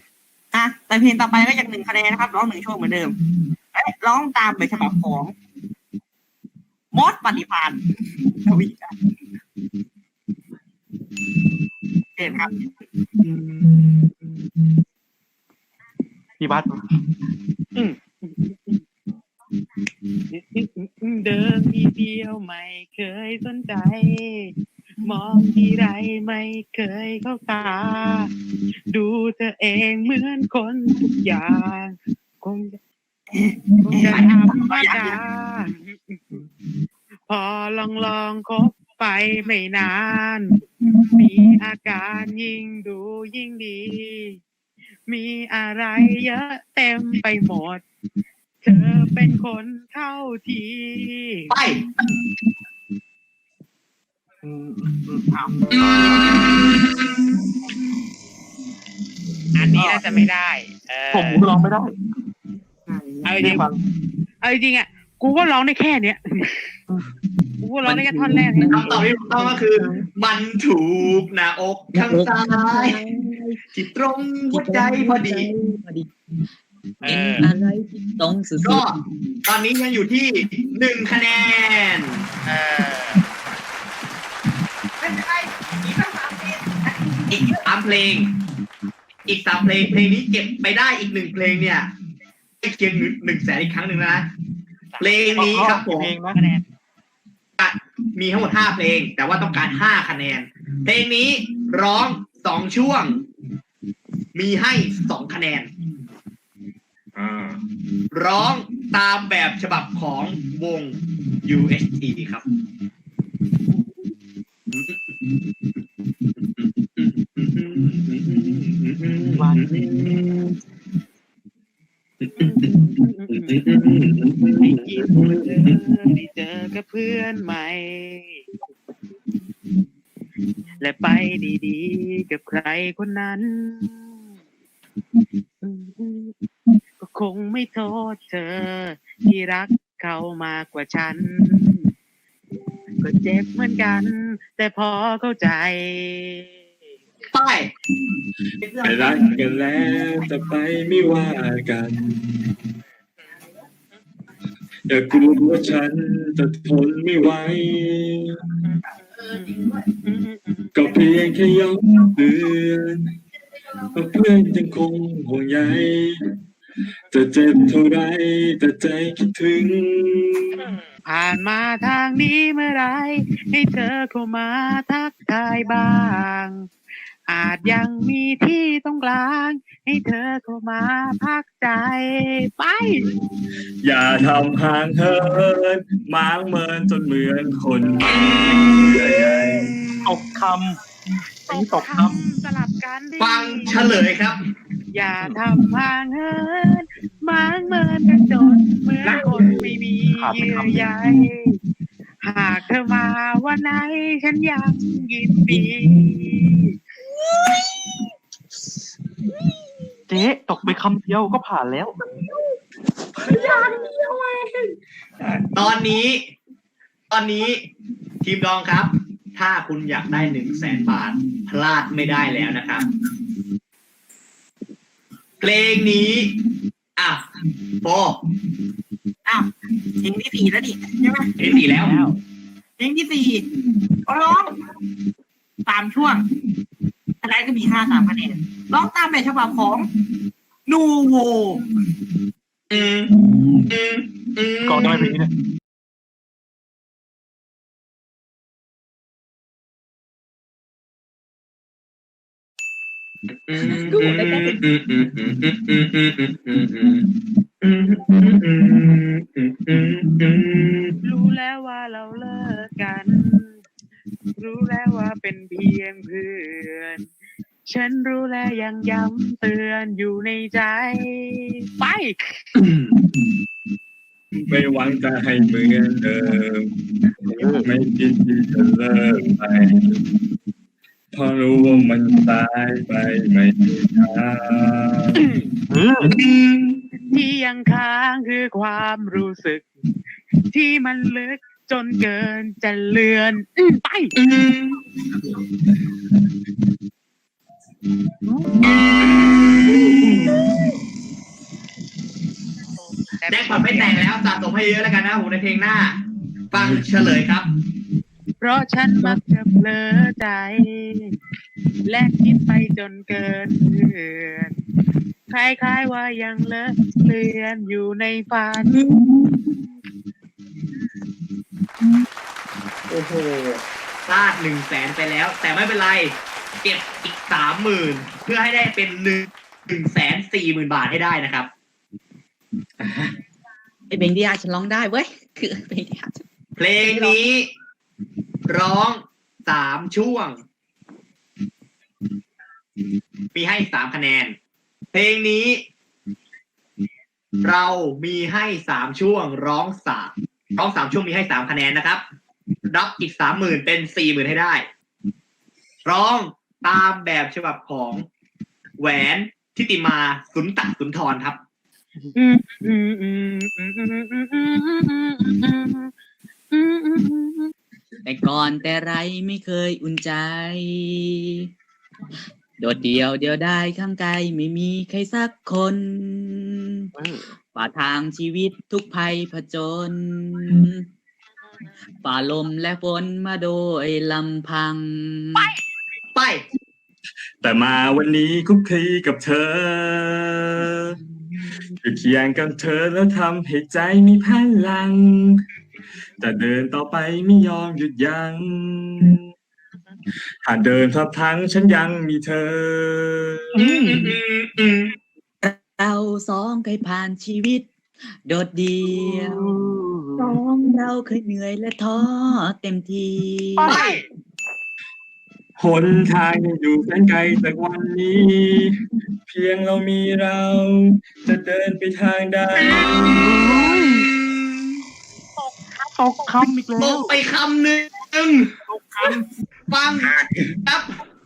อะแต่เพลงต่อไปก็ยังหนึ่งคะแนนนะครับ ร้องหนึ่งช่วงเหมือนเดิมเอ้ยร้องตามแบบฉบับของมอสปฏิพานทวีกัน เห็นครับพี่บัสเดินทีเดียวไม่เคยสนใจ มองทีไรไม่เคยเข้าตา ดูเธอเองเหมือนคนทุกอย่างคงจะคงจะธรรมดาพอลองลองคบไปไม่นาน มีอาการยิ่งดูยิ่งดี มีอะไรเยอะเต็มไปหมด เธอเป็นคนเข้าทีไปอันนี้น่าจะไม่ได้ เออผมร้องไม่ได้เอาจริงเอาจริงอะ กูก็ร้องได้แค่เนี้ย กูพูดร้องได้แค่ท่อนแรกเองคำตอบที่ถูกต้องก็คือ มันถูกหน้าอกข้างซ้ายที่ตรงหัวใจพอดีพอดีเอเป็นออะไรที่ตรงสุดก็ตอนนี้ยังอยู่ที่หนึ่งคะแนนเออไม่เป็นไรมีตั้งสามเพลงอีกสามเพลง อีกสามเพลงเพลงนี้เก็บไปได้อีกหนึ่งเพลงเนี่ยใกล้เคียงหนึ่งแสนอีกครั้งหนึ่งนะเพลงนี้ครับผม มีทั้งหมดห้าเพลง แต่ว่าต้องการห้าคะแนน เพลงนี้ร้องสองช่วง มีให้สองคะแนน อ่าร้องตามแบบฉบับของวง UST ครับ วัน ได้ยินเธอได้เจอกับเพื่อนใหม่ และไปดีๆ กับใครคนนั้น ก็คงไม่โทษเธอ ที่รักเขามากกว่าฉัน ก็เจ็บเหมือนกัน แต่พอเข้าใจใต้ไปรักกันแล้วจะไปไม่ว่ากัน อย่ากลัวว่าฉันจะทนไม่ไหวก็เพียงแค่ย้ำเตือนว่าเพื่อนยังคงห่วงใยจะเจ็บเท่าไรแต่ใจคิดถึง ผ่านมาทางนี้เมื่อไรให้เธอเข้ามาทักทายบ้าง อาจยังมีที่ตรงกลาง ให้เธอเข้ามาพักใจไป อย่าทำห่างเหินมางเมินจนเหมือนคนเบื่อใหญ่ตกคำอันนี้ตกคสลับกันดิฟังเฉลยครับ อย่าทำห่างเหินมางเมินกันจนเหมือนคนไม่มีเยื่อใยหากเธอมาวันไหนฉันยังยินดีำ เจ๊ตกไปคำเดียวก็ผ่านแล้วตอนนี้ ตอนนี้ทีมดองครับ ถ้าคุณอยากได้หนึ่งแสนบาท พลาดไม่ได้แล้วนะครับ เพลงนี้ อะโปอ้าวเพลงที่สี่แล้วดิใช่ไหมเพลงสี่แล้ว เพลงที่สี่ก็ร้องสามช่วง อะนนนก็มีห้าสามคะแนนร้องตามแบบฉบับของนูโวกองทำไมเป็นอย่างนี้เนี่ยดูได้แค่รู้แล้วว่าเราเลิกกัน รู้แล้วว่าเป็นเพียงเพื่อน ฉันรู้และยังย้ำเตือนอยู่ในใจ ไป ไม่หวังจะให้เหมือนเดิมไม่คิดที่จะเลิกไปเพราะรู้ว่ามันตายไปไม่มีทางเออที่ยังค้างคือความรู้สึก ที่มันลึก จนเกินจะเลือนอื้อไปแจ็คพอตไม่แต่งแล้วสะสมให้เยอะแล้วกันนะผมในเพลงหน้า ฟังเฉลยครับ เพราะฉันมักจะเผลอใจ และคิดไปจนเกินเพื่อนคล้ายๆว่ายังเลอะเลือนอยู่ในฝัน โอ้โหพลาดหนึ่งแสนไปแล้ว แต่ไม่เป็นไร เก็บอีกสามหมื่นเพื่อให้ได้เป็นหนึ่งหนึ่งแสนสี่หมื่นบาทให้ได้นะครับ ไอเพลงที่อาฉันร้องได้เว้ย คือเพลงที่อาฉันเพลงนี้ ร้องสามช่วง มีให้สามคะแนน เพลงนี้ เรามีให้สามช่วง ร้องสามร้องสามช่วงมีให้สามคะแนนนะครับ รับอีกสามหมื่นเป็นสี่หมื่นให้ได้ ร้องตามแบบฉบับของแหวนทิติมาสุนตักสุนทรครับ แต่ก่อนแต่ไรไม่เคยอุ่นใจ โดดเดียวเดียวได้ข้างไกลไม่มีใครสักคนฝ่าทางชีวิตทุกภัยผจญ ฝ่าลมและฝนมาโดยลำพัง ไป แต่มาวันนี้คุกคีกับเธออยู่เคียงกับเธอแล้วทำให้ใจมีพลัง แต่เดินต่อไปไม่ยอมหยุดยัง้งหากเดินทับทั้งฉันยังมีเธออืมอืมอืมอืมเราสองเคยผ่านชีวิต โดดเดียวสองเราเคยเหนื่อยและท้อเต็มทีไปหนทางยังอยู่แสนไกลจากวันนี้ เพียงเรามีเรา จะเดินไปทางใดตกคำอีกตแล้วกไปคำหนึ่งตกคฟังครับ